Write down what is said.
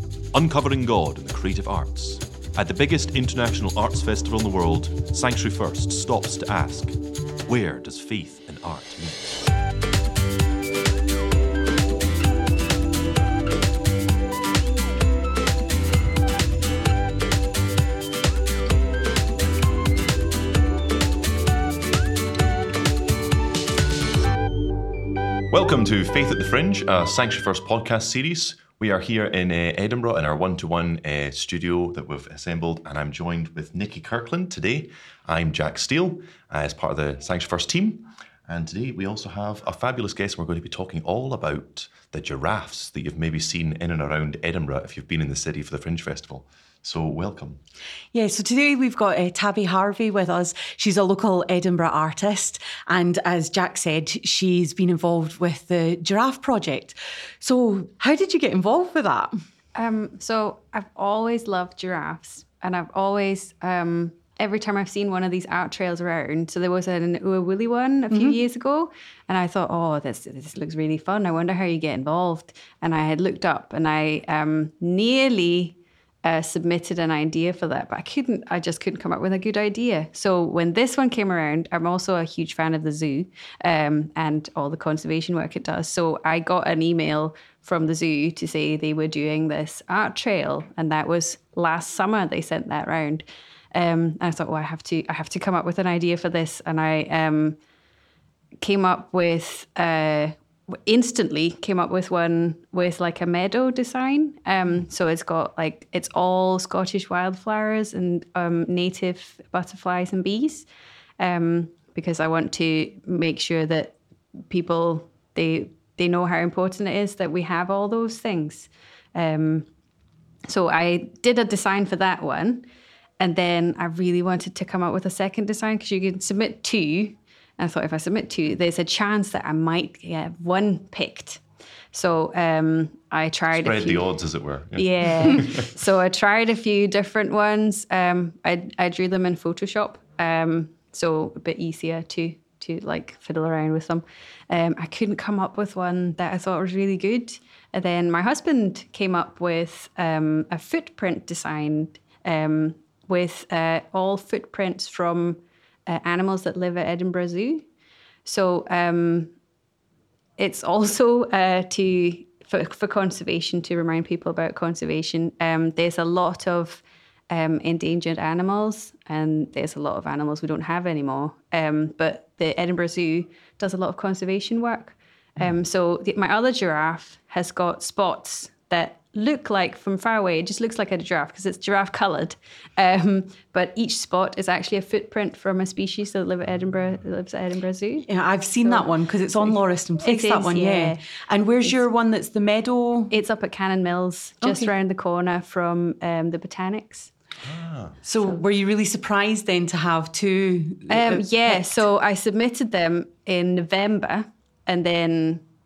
Uncovering God in the creative arts. At the biggest international arts festival in the world, Sanctuary First stops to ask, where does faith and art meet? Welcome to Faith at the Fringe, a Sanctuary First podcast series. We are here in uh, Edinburgh in our one to one studio that we've assembled, and I'm joined with Nikki Kirkland today. I'm Jack Steele uh, as part of the Sanctuary First team. And today we also have a fabulous guest. We're going to be talking all about the giraffes that you've maybe seen in and around Edinburgh if you've been in the city for the Fringe Festival. So, welcome. Yeah, so today we've got uh, Tabby Harvey with us. She's a local Edinburgh artist, and as Jack said, she's been involved with the Giraffe Project. So, how did you get involved with that? Um, so I've always loved giraffes, and I've always um, every time I've seen one of these art trails around. So there was an Oor Wullie one a few years ago, and I thought, oh, this this looks really fun. I wonder how you get involved. And I had looked up, and I um, nearly uh, submitted an idea for that, but I couldn't. I just couldn't come up with a good idea. So when this one came around, I'm also a huge fan of the zoo um, and all the conservation work it does. So I got an email from the zoo to say they were doing this art trail, and that was last summer. They sent that round. Um, and I thought, well, I have to, I have to come up with an idea for this, and I um, came up with uh, instantly came up with one with like a meadow design. Um, so it's got like it's all Scottish wildflowers and um, native butterflies and bees, um, because I want to make sure that people they they know how important it is that we have all those things. Um, so I did a design for that one. And then I really wanted to come up with a second design because you can submit two. And I thought if I submit two, there's a chance that I might get one picked. So um, I tried. Spread few, the odds, as it were. Yeah. so I tried a few different ones. Um, I I drew them in Photoshop, um, so a bit easier to to like fiddle around with them. Um, I couldn't come up with one that I thought was really good. And then my husband came up with um, a footprint design um, with uh, all footprints from uh, animals that live at Edinburgh Zoo. So um, it's also uh, to for, for conservation to remind people about conservation. Um, there's a lot of um, endangered animals, and there's a lot of animals we don't have anymore. Um, but the Edinburgh Zoo does a lot of conservation work. Um, so the, my other giraffe has got spots that look like from far away. It just looks like a giraffe because it's giraffe coloured. Um, but each spot is actually a footprint from a species that live at Edinburgh that lives at Edinburgh Zoo. Yeah, I've seen that one because it's on Lauriston Place. It that is, one, yeah. yeah. And where's your one that's the meadow? It's up at Canonmills, just Okay. around the corner from um, the Botanics. Ah. So, were you really surprised then to have two? uh, Um, yeah, so I submitted them in November, and then